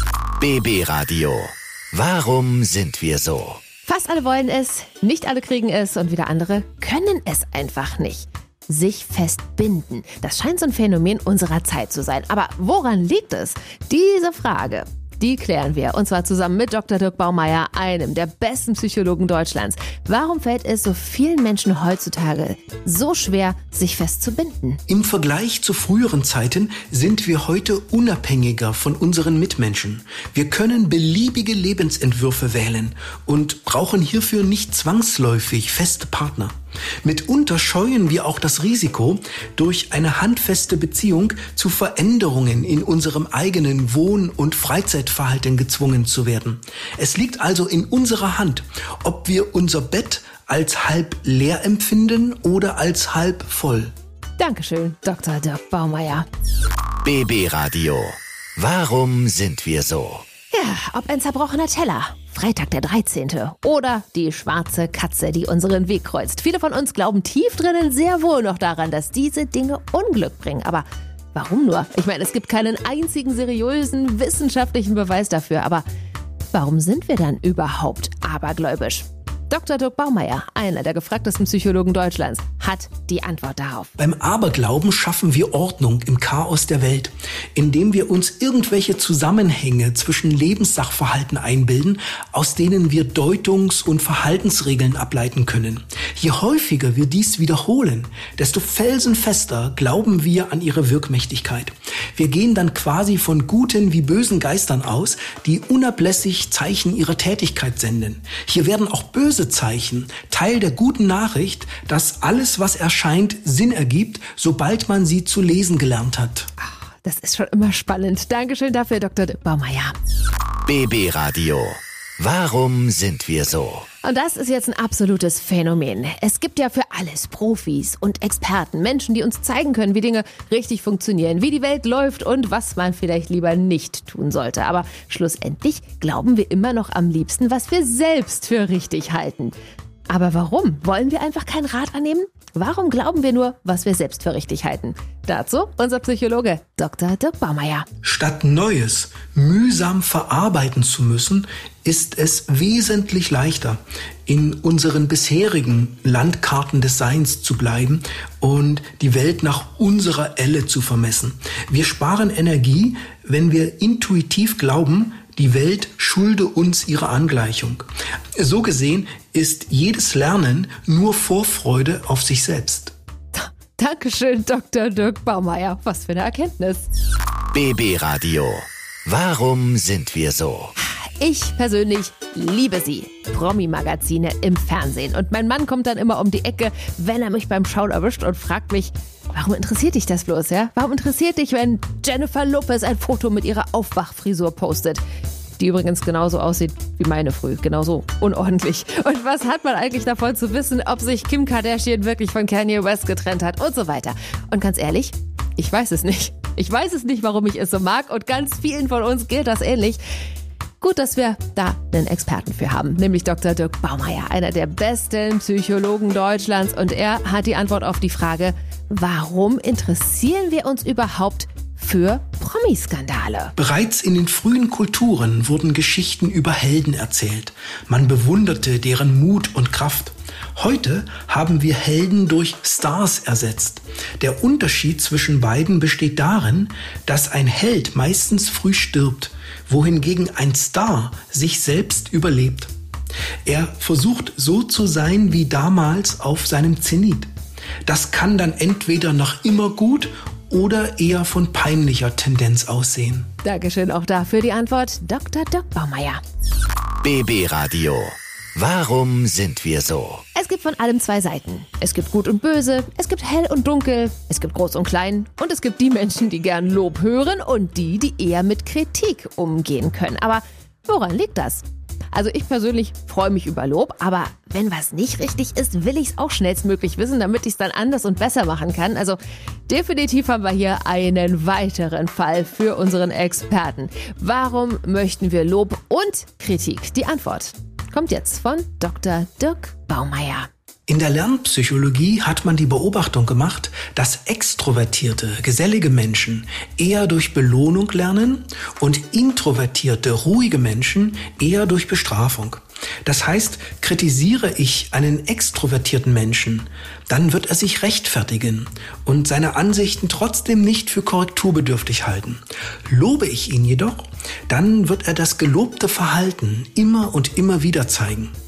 BB Radio. Warum sind wir so? Fast alle wollen es, nicht alle kriegen es und wieder andere können es einfach nicht. Sich festbinden. Das scheint so ein Phänomen unserer Zeit zu sein. Aber woran liegt es? Diese Frage, die klären wir. Und zwar zusammen mit Dr. Dirk Baumeier, einem der besten Psychologen Deutschlands. Warum fällt es so vielen Menschen heutzutage so schwer, sich festzubinden? Im Vergleich zu früheren Zeiten sind wir heute unabhängiger von unseren Mitmenschen. Wir können beliebige Lebensentwürfe wählen und brauchen hierfür nicht zwangsläufig feste Partner. Mitunter scheuen wir auch das Risiko, durch eine handfeste Beziehung zu Veränderungen in unserem eigenen Wohn- und Freizeitverhalten gezwungen zu werden. Es liegt also in unserer Hand, ob wir unser Bett als halb leer empfinden oder als halb voll. Dankeschön, Dr. Dirk Baumeier. BB Radio. Warum sind wir so? Ja, ob ein zerbrochener Teller, Freitag der 13. oder die schwarze Katze, die unseren Weg kreuzt. Viele von uns glauben tief drinnen sehr wohl noch daran, dass diese Dinge Unglück bringen. Aber warum nur? Ich meine, es gibt keinen einzigen seriösen wissenschaftlichen Beweis dafür. Aber warum sind wir dann überhaupt abergläubisch? Dr. Dirk Baumeier, einer der gefragtesten Psychologen Deutschlands, hat die Antwort darauf. Beim Aberglauben schaffen wir Ordnung im Chaos der Welt, indem wir uns irgendwelche Zusammenhänge zwischen Lebenssachverhalten einbilden, aus denen wir Deutungs- und Verhaltensregeln ableiten können. Je häufiger wir dies wiederholen, desto felsenfester glauben wir an ihre Wirkmächtigkeit. Wir gehen dann quasi von guten wie bösen Geistern aus, die unablässig Zeichen ihrer Tätigkeit senden. Hier werden auch böse Zeichen Teil der guten Nachricht, dass alles, was erscheint, Sinn ergibt, sobald man sie zu lesen gelernt hat. Das ist schon immer spannend. Dankeschön dafür, Dr. Baumeier. BB Radio. Warum sind wir so? Und das ist jetzt ein absolutes Phänomen. Es gibt ja für alles Profis und Experten, Menschen, die uns zeigen können, wie Dinge richtig funktionieren, wie die Welt läuft und was man vielleicht lieber nicht tun sollte. Aber schlussendlich glauben wir immer noch am liebsten, was wir selbst für richtig halten. Aber warum? Wollen wir einfach keinen Rat annehmen? Warum glauben wir nur, was wir selbst für richtig halten? Dazu unser Psychologe Dr. Dirk Baumeier. Statt Neues mühsam verarbeiten zu müssen, ist es wesentlich leichter, in unseren bisherigen Landkarten des Seins zu bleiben und die Welt nach unserer Elle zu vermessen. Wir sparen Energie, wenn wir intuitiv glauben, die Welt schulde uns ihre Angleichung. So gesehen ist jedes Lernen nur Vorfreude auf sich selbst. Dankeschön, Dr. Dirk Baumeier. Was für eine Erkenntnis. BB Radio. Warum sind wir so? Ich persönlich liebe sie. Promi-Magazine im Fernsehen. Und mein Mann kommt dann immer um die Ecke, wenn er mich beim Schauen erwischt und fragt mich, warum interessiert dich das bloß, ja? Warum interessiert dich, wenn Jennifer Lopez ein Foto mit ihrer Aufwachfrisur postet? Die übrigens genauso aussieht wie meine früh. Genauso unordentlich. Und was hat man eigentlich davon zu wissen, ob sich Kim Kardashian wirklich von Kanye West getrennt hat und so weiter? Und ganz ehrlich, ich weiß es nicht. Ich weiß es nicht, warum ich es so mag und ganz vielen von uns gilt das ähnlich. Gut, dass wir da einen Experten für haben, nämlich Dr. Dirk Baumeier, einer der besten Psychologen Deutschlands. Und er hat die Antwort auf die Frage, warum interessieren wir uns überhaupt für Promiskandale? Bereits in den frühen Kulturen wurden Geschichten über Helden erzählt. Man bewunderte deren Mut und Kraft. Heute haben wir Helden durch Stars ersetzt. Der Unterschied zwischen beiden besteht darin, dass ein Held meistens früh stirbt, wohingegen ein Star sich selbst überlebt. Er versucht so zu sein wie damals auf seinem Zenit. Das kann dann entweder nach immer gut oder eher von peinlicher Tendenz aussehen. Dankeschön auch dafür die Antwort, Dr. Dirk Baumeier. BB Radio. Warum sind wir so? Es gibt von allem zwei Seiten. Es gibt Gut und Böse, es gibt Hell und Dunkel, es gibt Groß und Klein und es gibt die Menschen, die gern Lob hören und die, die eher mit Kritik umgehen können. Aber woran liegt das? Also ich persönlich freue mich über Lob, aber wenn was nicht richtig ist, will ich es auch schnellstmöglich wissen, damit ich es dann anders und besser machen kann. Also definitiv haben wir hier einen weiteren Fall für unseren Experten. Warum möchten wir Lob und Kritik? Die Antwort kommt jetzt von Dr. Dirk Baumeier. In der Lernpsychologie hat man die Beobachtung gemacht, dass extrovertierte, gesellige Menschen eher durch Belohnung lernen und introvertierte, ruhige Menschen eher durch Bestrafung. Das heißt, kritisiere ich einen extrovertierten Menschen, dann wird er sich rechtfertigen und seine Ansichten trotzdem nicht für korrekturbedürftig halten. Lobe ich ihn jedoch, dann wird er das gelobte Verhalten immer und immer wieder zeigen.